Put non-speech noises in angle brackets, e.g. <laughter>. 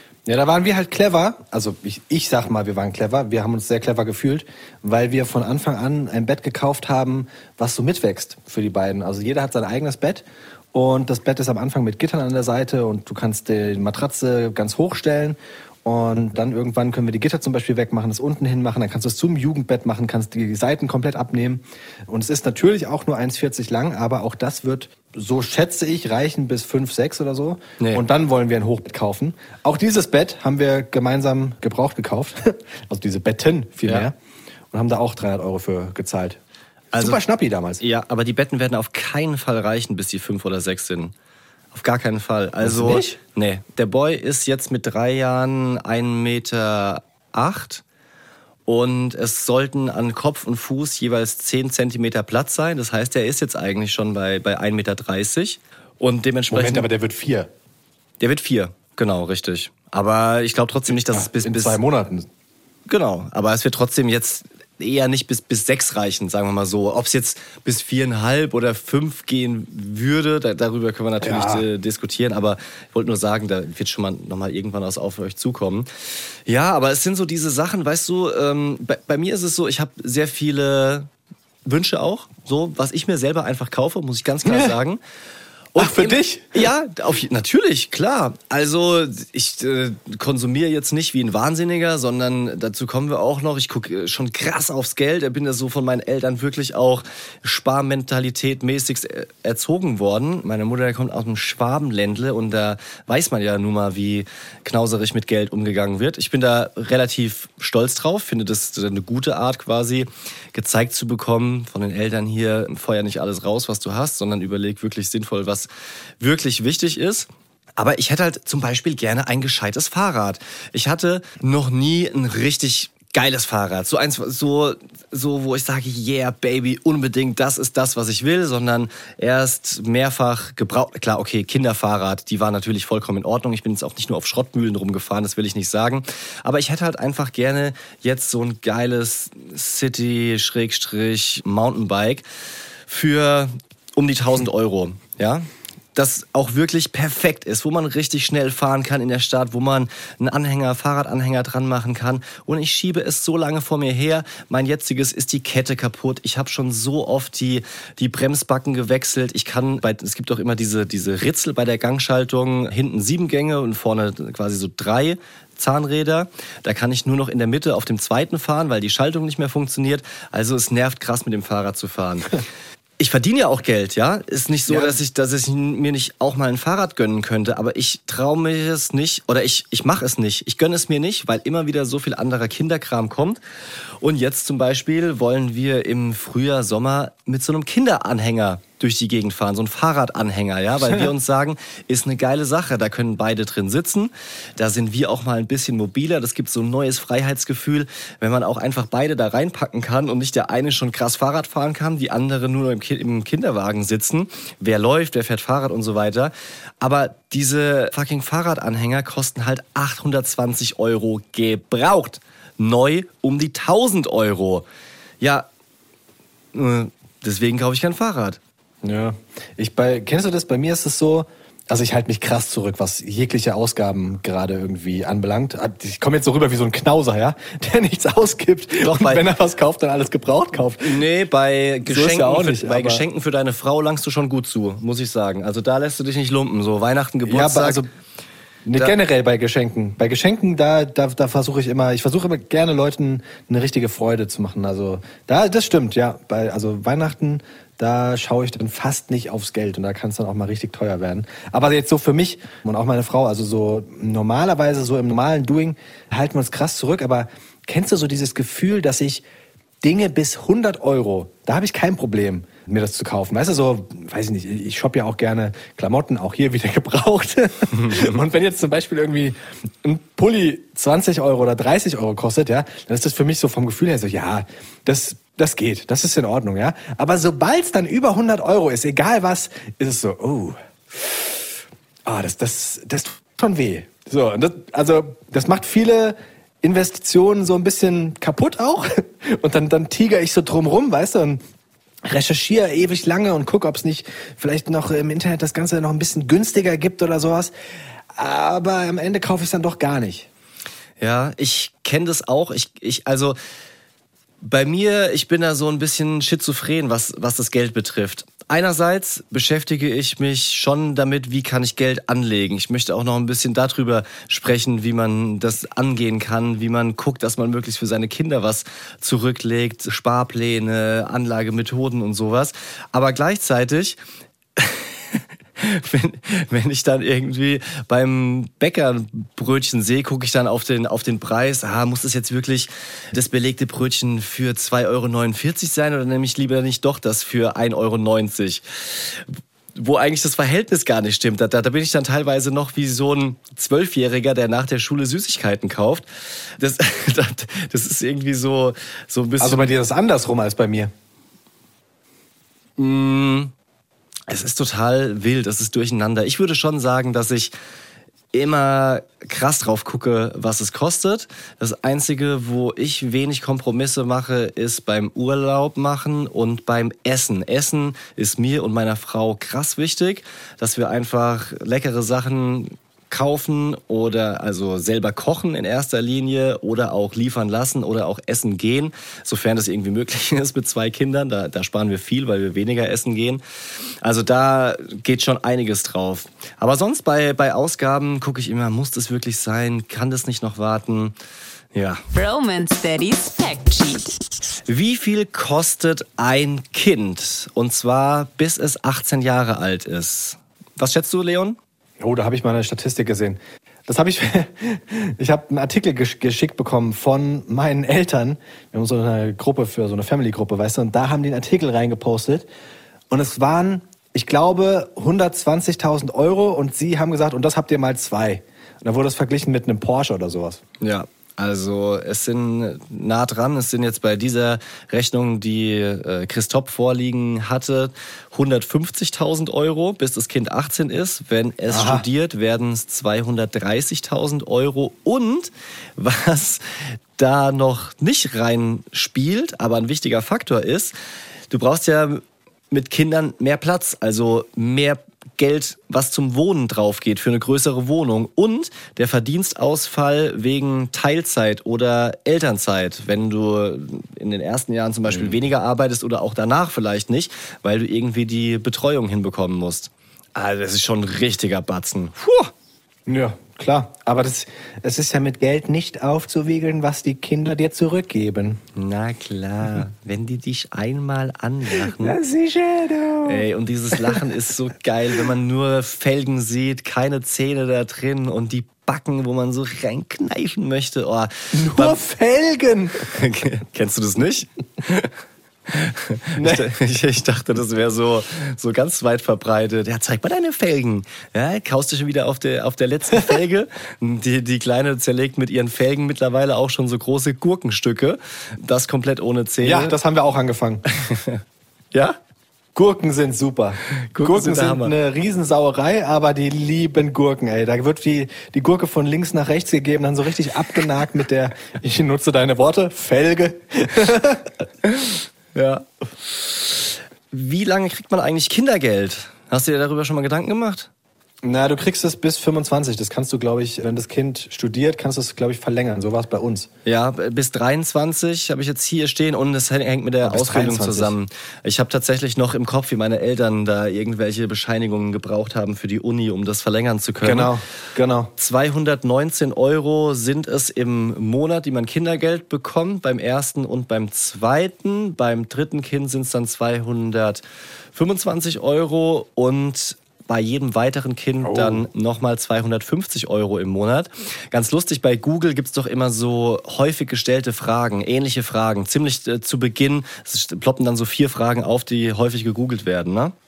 Ja, da waren wir halt clever. Also ich, ich sag mal, wir waren clever. Wir haben uns sehr clever gefühlt, weil wir von Anfang an ein Bett gekauft haben, was so mitwächst für die beiden. Also jeder hat sein eigenes Bett und das Bett ist am Anfang mit Gittern an der Seite und du kannst die Matratze ganz hoch stellen und dann irgendwann können wir die Gitter zum Beispiel wegmachen, das unten hinmachen, dann kannst du es zum Jugendbett machen, kannst die Seiten komplett abnehmen. Und es ist natürlich auch nur 1,40 lang, aber auch das wird, so schätze ich, reichen bis 5, 6 oder so. Nee. Und dann wollen wir ein Hochbett kaufen. Auch dieses Bett haben wir gemeinsam gebraucht gekauft. <laughs> Also diese Betten vielmehr. Ja. Und haben da auch 300 Euro für gezahlt. Also- Super Schnappi damals. Ja, aber die Betten werden auf keinen Fall reichen, bis die fünf oder sechs sind. Auf gar keinen Fall. Also, nicht? nee. Der Boy ist jetzt mit drei Jahren 1,8 Meter acht und es sollten an Kopf und Fuß jeweils 10 Zentimeter Platz sein. Das heißt, er ist jetzt eigentlich schon bei, bei 1,30 Meter. Und dementsprechend. Moment, aber der wird vier. Der wird vier, genau, richtig. Aber ich glaube trotzdem nicht, dass es bis, In bis zwei Monaten. Genau, aber es wird trotzdem jetzt eher nicht bis, bis sechs reichen, sagen wir mal so. Ob es jetzt bis viereinhalb oder fünf gehen würde, da, darüber können wir natürlich Ja. äh, diskutieren, aber ich wollte nur sagen, da wird schon mal nochmal irgendwann was auf euch zukommen. Ja, aber es sind so diese Sachen, weißt du, ähm, bei, bei mir ist es so, ich habe sehr viele Wünsche auch, so, was ich mir selber einfach kaufe, muss ich ganz klar <laughs> sagen. Und Ach, für im- dich? Ja, auf, natürlich, klar. Also ich äh, konsumiere jetzt nicht wie ein Wahnsinniger, sondern dazu kommen wir auch noch. Ich gucke schon krass aufs Geld. Ich bin ja so von meinen Eltern wirklich auch Sparmentalität mäßig äh, erzogen worden. Meine Mutter kommt aus dem Schwabenländle und da weiß man ja nun mal, wie knauserig mit Geld umgegangen wird. Ich bin da relativ stolz drauf, finde das eine gute Art quasi gezeigt zu bekommen von den Eltern hier, feuer nicht alles raus, was du hast, sondern überleg wirklich sinnvoll, was wirklich wichtig ist. Aber ich hätte halt zum Beispiel gerne ein gescheites Fahrrad. Ich hatte noch nie ein richtig geiles Fahrrad. So eins, so, so, wo ich sage, yeah, Baby, unbedingt, das ist das, was ich will, sondern erst mehrfach gebraucht. Klar, okay, Kinderfahrrad, die war natürlich vollkommen in Ordnung. Ich bin jetzt auch nicht nur auf Schrottmühlen rumgefahren, das will ich nicht sagen. Aber ich hätte halt einfach gerne jetzt so ein geiles City-Mountainbike für um die 1000 Euro, ja das auch wirklich perfekt ist, wo man richtig schnell fahren kann in der Stadt, wo man einen Anhänger, Fahrradanhänger dran machen kann. Und ich schiebe es so lange vor mir her. Mein jetziges ist die Kette kaputt. Ich habe schon so oft die, die Bremsbacken gewechselt. Ich kann, bei, es gibt auch immer diese, diese Ritzel bei der Gangschaltung, hinten sieben Gänge und vorne quasi so drei. Zahnräder. Da kann ich nur noch in der Mitte auf dem zweiten fahren, weil die Schaltung nicht mehr funktioniert. Also es nervt krass mit dem Fahrrad zu fahren. <laughs> Ich verdiene ja auch Geld, ja. Ist nicht so, Ja. dass ich, dass ich mir nicht auch mal ein Fahrrad gönnen könnte, aber ich traue mir es nicht oder ich, ich mache es nicht. Ich gönne es mir nicht, weil immer wieder so viel anderer Kinderkram kommt. Und jetzt zum Beispiel wollen wir im Frühjahr, Sommer mit so einem Kinderanhänger durch die Gegend fahren, so ein Fahrradanhänger, ja, weil wir <laughs> uns sagen, ist eine geile Sache. Da können beide drin sitzen. Da sind wir auch mal ein bisschen mobiler. Das gibt so ein neues Freiheitsgefühl, wenn man auch einfach beide da reinpacken kann und nicht der eine schon krass Fahrrad fahren kann, die andere nur im, Ki im Kinderwagen sitzen. Wer läuft, wer fährt Fahrrad und so weiter. Aber diese fucking Fahrradanhänger kosten halt 820 Euro gebraucht. Neu um die 1000 Euro. Ja, äh, deswegen kaufe ich kein Fahrrad. Ja. Ich bei, kennst du das? Bei mir ist es so, also ich halte mich krass zurück, was jegliche Ausgaben gerade irgendwie anbelangt. Ich komme jetzt so rüber wie so ein Knauser, ja, <laughs> der nichts ausgibt. Doch, und bei- wenn er was kauft, dann alles gebraucht kauft. Nee, bei So Geschenken, ja auch für, nicht, bei aber- Geschenken für deine Frau langst du schon gut zu, muss ich sagen. Also da lässt du dich nicht lumpen. So Weihnachten, Ja, Geburtstag. aber also ne, Da- generell bei Geschenken. Bei Geschenken, da, da, da versuche ich immer, ich versuche immer gerne Leuten eine richtige Freude zu machen. Also da, das stimmt, ja. Bei, also Weihnachten, da schaue ich dann fast nicht aufs Geld und da kann es dann auch mal richtig teuer werden. Aber jetzt so für mich und auch meine Frau, also so normalerweise so im normalen Doing halten wir uns krass zurück. Aber kennst du so dieses Gefühl, dass ich Dinge bis 100 Euro, da habe ich kein Problem, mir das zu kaufen. Weißt du, so, weiß ich nicht, ich shoppe ja auch gerne Klamotten, auch hier wieder <laughs> gebraucht. <laughs> und wenn jetzt zum Beispiel irgendwie ein Pulli 20 Euro oder 30 Euro kostet, ja, dann ist das für mich so vom Gefühl her so, ja, das, das geht, das ist in Ordnung, ja. Aber sobald es dann über 100 Euro ist, egal was, ist es so, oh, ah, das, das, das tut schon weh. So, das, also das macht viele Investitionen so ein bisschen kaputt auch. <laughs> Und dann, dann tiger ich so drumrum, weißt du, und recherchiere ewig lange und gucke, ob es nicht vielleicht noch im Internet das Ganze noch ein bisschen günstiger gibt oder sowas. Aber am Ende kaufe ich es dann doch gar nicht. Ja, ich kenne das auch. Ich, ich, also bei mir, ich bin da so ein bisschen schizophren, was, was das Geld betrifft. Einerseits beschäftige ich mich schon damit, wie kann ich Geld anlegen. Ich möchte auch noch ein bisschen darüber sprechen, wie man das angehen kann, wie man guckt, dass man möglichst für seine Kinder was zurücklegt, Sparpläne, Anlagemethoden und sowas. Aber gleichzeitig <laughs> <laughs> wenn, wenn ich dann irgendwie beim Bäcker ein Brötchen sehe, gucke ich dann auf den, auf den Preis. Ah, muss das jetzt wirklich das belegte Brötchen für 2,49 Euro sein oder nehme ich lieber nicht doch das für 1,90 Euro? wo eigentlich das Verhältnis gar nicht stimmt. Da, da, bin ich dann teilweise noch wie so ein Zwölfjähriger, der nach der Schule Süßigkeiten kauft. Das, <laughs> das ist irgendwie so, so ein bisschen. Also bei dir ist es andersrum als bei mir. Es ist total wild, es ist durcheinander. Ich würde schon sagen, dass ich immer krass drauf gucke, was es kostet. Das Einzige, wo ich wenig Kompromisse mache, ist beim Urlaub machen und beim Essen. Essen ist mir und meiner Frau krass wichtig, dass wir einfach leckere Sachen kaufen oder also selber kochen in erster Linie oder auch liefern lassen oder auch essen gehen, sofern das irgendwie möglich <laughs> ist mit zwei Kindern. Da, da sparen wir viel, weil wir weniger essen gehen. Also da geht schon einiges drauf. Aber sonst bei, bei Ausgaben gucke ich immer, muss das wirklich sein? Kann das nicht noch warten? Ja. Romance Daddy's Fact Sheet. Wie viel kostet ein Kind? Und zwar bis es 18 Jahre alt ist. Was schätzt du, Leon? Oh, da habe ich mal eine Statistik gesehen. Das habe ich. <laughs> ich habe einen Artikel gesch geschickt bekommen von meinen Eltern. Wir haben so eine Gruppe für so eine Family-Gruppe, weißt du, und da haben die einen Artikel reingepostet. Und es waren, ich glaube, 120.000 Euro und sie haben gesagt, und das habt ihr mal zwei. Und dann wurde es verglichen mit einem Porsche oder sowas. Ja, also es sind nah dran. Es sind jetzt bei dieser Rechnung, die äh, Christoph vorliegen hatte, 150.000 Euro, bis das Kind 18 ist. Wenn es Aha. studiert, werden es 230.000 Euro. Und was da noch nicht reinspielt, aber ein wichtiger Faktor ist, du brauchst ja mit Kindern mehr Platz, also mehr Geld, was zum Wohnen drauf geht für eine größere Wohnung und der Verdienstausfall wegen Teilzeit oder Elternzeit, wenn du in den ersten Jahren zum Beispiel weniger arbeitest oder auch danach vielleicht nicht, weil du irgendwie die Betreuung hinbekommen musst. Also das ist schon ein richtiger Batzen. Puh. Ja, klar. Aber das, es ist ja mit Geld nicht aufzuwiegeln, was die Kinder dir zurückgeben. Na klar, wenn die dich einmal anlachen. Ja, sicher, du. Ey, und dieses Lachen ist so geil, wenn man nur Felgen sieht, keine Zähne da drin und die Backen, wo man so reinkneifen möchte. Oh, Nur Felgen. <laughs> Kennst du das nicht? <laughs> <laughs> Ich, ich dachte, das wäre so, so ganz weit verbreitet. Ja, zeig mal deine Felgen. Ja, kaust du schon wieder auf der, auf der letzten <laughs> Felge. Die, die Kleine zerlegt mit ihren Felgen mittlerweile auch schon so große Gurkenstücke. Das komplett ohne Zähne. Ja, das haben wir auch angefangen. <laughs> ja? Gurken sind super. Gurken Gurken, sind sind eine Riesensauerei, aber die lieben Gurken, ey. Da wird die, die Gurke von links nach rechts gegeben, dann so richtig abgenagt mit der, ich nutze deine Worte, Felge. Ja. Wie lange kriegt man eigentlich Kindergeld? Hast du dir darüber schon mal Gedanken gemacht? Na, du kriegst es bis 25. Das kannst du, glaube ich, wenn das Kind studiert, kannst du es, glaube ich, verlängern. So war es bei uns. Ja, bis 23 habe ich jetzt hier stehen und es hängt mit der bis Ausbildung 23. zusammen. Ich habe tatsächlich noch im Kopf, wie meine Eltern da irgendwelche Bescheinigungen gebraucht haben für die Uni, um das verlängern zu können. Genau, genau. 219 Euro sind es im Monat, die man Kindergeld bekommt, beim ersten und beim zweiten. Beim dritten Kind sind es dann 225 Euro und bei jedem weiteren Kind Oh. dann nochmal 250 Euro im Monat. Ganz lustig, bei Google gibt's doch immer so häufig gestellte Fragen, ähnliche Fragen. Ziemlich äh, zu Beginn es ploppen dann so vier Fragen auf, die häufig gegoogelt werden. Ne?